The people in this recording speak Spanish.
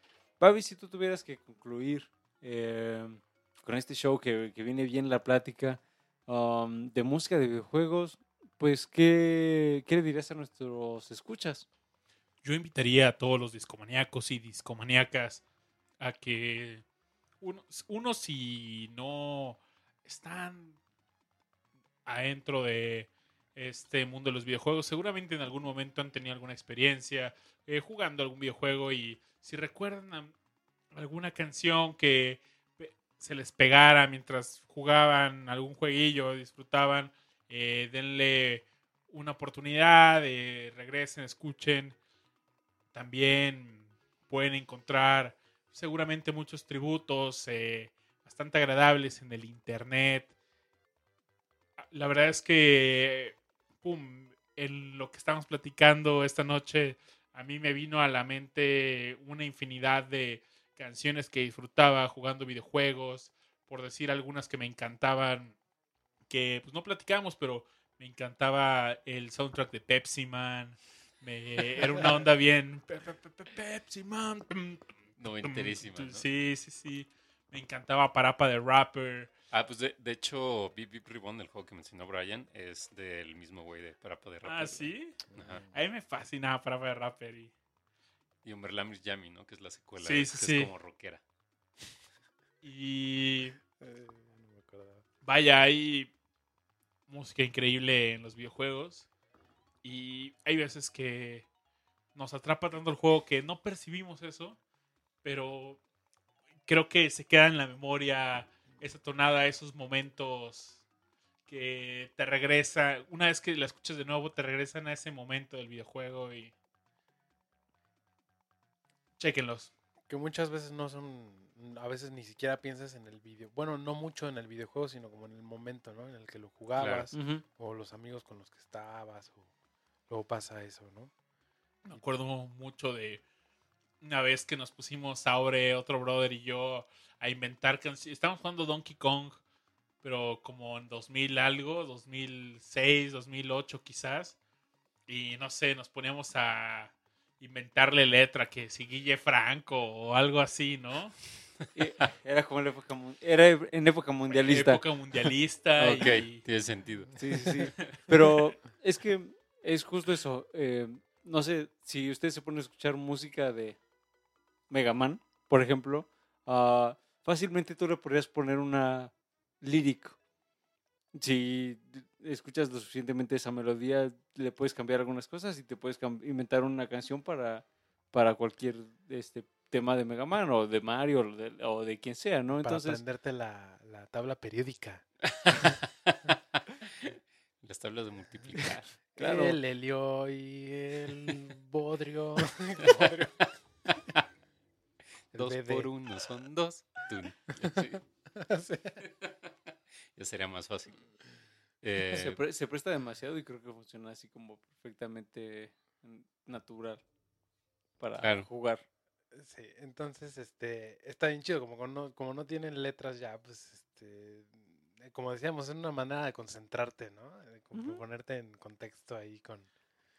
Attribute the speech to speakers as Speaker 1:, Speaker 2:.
Speaker 1: Babi, si tú tuvieras que concluir eh, con este show que, que viene bien la plática um, de música de videojuegos, pues, ¿qué, ¿qué le dirías a nuestros escuchas?
Speaker 2: Yo invitaría a todos los discomaníacos y discomaníacas a que unos, unos si no están adentro de este mundo de los videojuegos, seguramente en algún momento han tenido alguna experiencia eh, jugando algún videojuego y si recuerdan alguna canción que se les pegara mientras jugaban algún jueguillo, disfrutaban, eh, denle una oportunidad, eh, regresen, escuchen. También pueden encontrar seguramente muchos tributos eh, bastante agradables en el internet. La verdad es que, pum, en lo que estamos platicando esta noche, a mí me vino a la mente una infinidad de canciones que disfrutaba jugando videojuegos, por decir algunas que me encantaban, que pues no platicamos, pero me encantaba el soundtrack de Pepsi Man. Me, era una onda bien Pe- Pe- Pe- Pe- Pepsi Man.
Speaker 3: Noventerísima,
Speaker 2: tum,
Speaker 3: ¿no?
Speaker 2: Sí, sí, sí. Me encantaba Parapa de Rapper.
Speaker 3: Ah, pues de, de hecho, Beep Beep Ribbon, el juego que mencionó Brian, es del mismo güey de para poder
Speaker 2: Ah, ¿sí?
Speaker 3: Ajá.
Speaker 2: A mí me fascinaba Parapa de Rapper. Y...
Speaker 3: Y Umberlamis Yami, ¿no? Que es la secuela.
Speaker 2: Sí,
Speaker 3: que
Speaker 2: sí,
Speaker 3: es
Speaker 2: sí.
Speaker 3: como rockera.
Speaker 2: y
Speaker 4: Eh, no me acordaba.
Speaker 2: vaya, hay música increíble en los videojuegos. Y hay veces que nos atrapa tanto el juego que no percibimos eso. Pero creo que se queda en la memoria esa tonada, esos momentos que te regresa. Una vez que la escuchas de nuevo, te regresan a ese momento del videojuego y. Chequenlos.
Speaker 4: Que muchas veces no son, a veces ni siquiera piensas en el video. Bueno, no mucho en el videojuego, sino como en el momento, ¿no? En el que lo jugabas, o los amigos con los que estabas, o luego pasa eso, ¿no?
Speaker 2: Me acuerdo mucho de una vez que nos pusimos Aure, otro brother y yo a inventar canciones. Estábamos jugando Donkey Kong, pero como en 2000 algo, 2006, 2008 quizás. Y no sé, nos poníamos a inventarle letra, que si Guille Franco o algo así, ¿no?
Speaker 1: Eh, Era como en la época, era en época mundialista.
Speaker 2: Época mundialista.
Speaker 3: ok,
Speaker 2: y-
Speaker 3: tiene sentido.
Speaker 1: Sí, sí, sí. Pero es que es justo eso. eh, no sé, si usted se pone a escuchar música de Mega Man, por ejemplo, ah, fácilmente tú le podrías poner una lírica. Si escuchas lo suficientemente esa melodía, le puedes cambiar algunas cosas y te puedes inventar una canción para, para cualquier este tema de Mega Man o de Mario o de, o de quien sea, ¿no?
Speaker 4: Para
Speaker 1: Entonces,
Speaker 4: aprenderte la, la tabla periódica.
Speaker 3: Las tablas de multiplicar.
Speaker 1: Claro.
Speaker 4: El helio y el bodrio. El
Speaker 3: dos
Speaker 4: BD.
Speaker 3: por uno son dos. Sí, ya sería más fácil. Eh,
Speaker 1: se, pre- se presta demasiado y creo que funciona así como perfectamente natural para
Speaker 3: Claro.
Speaker 1: jugar.
Speaker 4: Sí, entonces, este, está bien chido, como no, como no tienen letras ya, pues, este, eh, como decíamos, es una manera de concentrarte, ¿no? De como
Speaker 1: Ujú.
Speaker 4: ponerte en contexto ahí con,